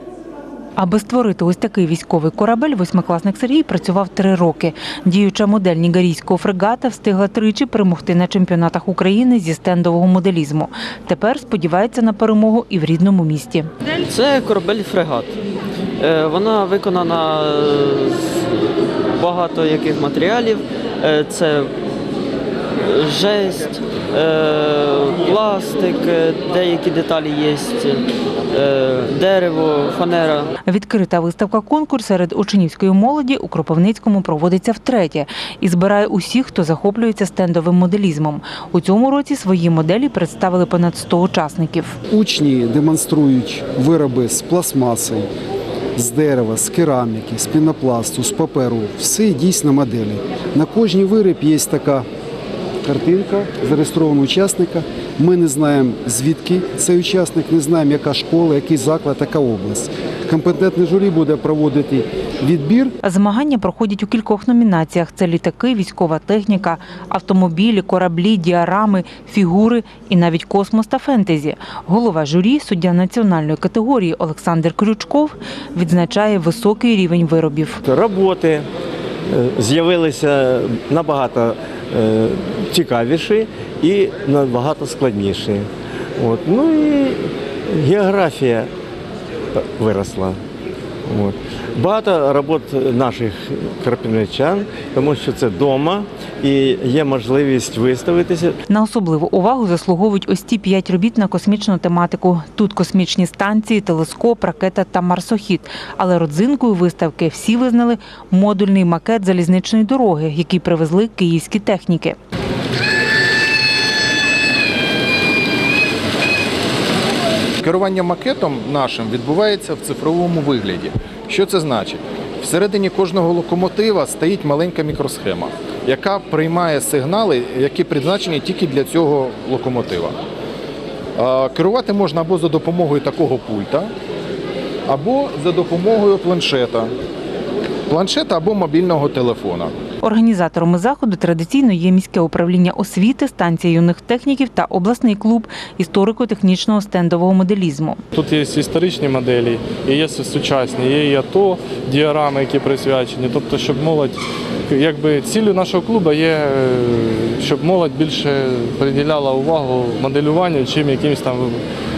Аби створити ось такий військовий корабель, восьмикласник Сергій працював три роки. Діюча модель нігарійського фрегата встигла тричі перемогти на чемпіонатах України зі стендового моделізму. Тепер сподівається на перемогу і в рідному місті. Це корабель фрегат. Е, Вона виконана з багато яких матеріалів. Е, Це жесть, е, пластик, е, деякі деталі є, е, дерево, фанера. Відкрита виставка конкурс серед учнівської молоді у Кропивницькому проводиться втретє і збирає усіх, хто захоплюється стендовим моделізмом. У цьому році свої моделі представили понад 100 учасників. Учні демонструють вироби з пластмаси, з дерева, з кераміки, з пінопласту, з паперу. Все дійсно моделі. На кожній виріб є така картинка зареєстрованого учасника. Ми не знаємо, звідки цей учасник, не знаємо, яка школа, який заклад, яка область. Компетентне журі буде проводити відбір Змагання проходять у кількох номінаціях: це літаки, військова техніка, автомобілі, кораблі, діарами, фігури і навіть космос та фентезі. Голова журі, суддя національної категорії Олександр Крючков, відзначає високий рівень виробів. роботи е, з'явилися набагато цікавіші і набагато складніші. От. Ну і географія виросла. От. Багато робот наших карпівничан, тому що це вдома і є можливість виставитися. На особливу увагу заслуговують ось ті п'ять робіт на космічну тематику. Тут космічні станції, телескоп, ракета та марсохід. Але родзинкою виставки всі визнали модульний макет залізничної дороги, який привезли київські техніки. Керування макетом нашим відбувається в цифровому вигляді. Що це значить? Всередині кожного локомотива стоїть маленька мікросхема, яка приймає сигнали, які призначені тільки для цього локомотива. Керувати можна або за допомогою такого пульта, або за допомогою планшета. Планшета або мобільного телефона. Організаторами заходу традиційно є міське управління освіти, станція юних техніків та обласний клуб історико-технічного стендового моделізму. Тут є історичні моделі, є сучасні, є і АТО, діарами, які присвячені. Тобто, щоб молодь, якби ціллю нашого клубу є, е, щоб молодь більше приділяла увагу моделюванню, чим якимось там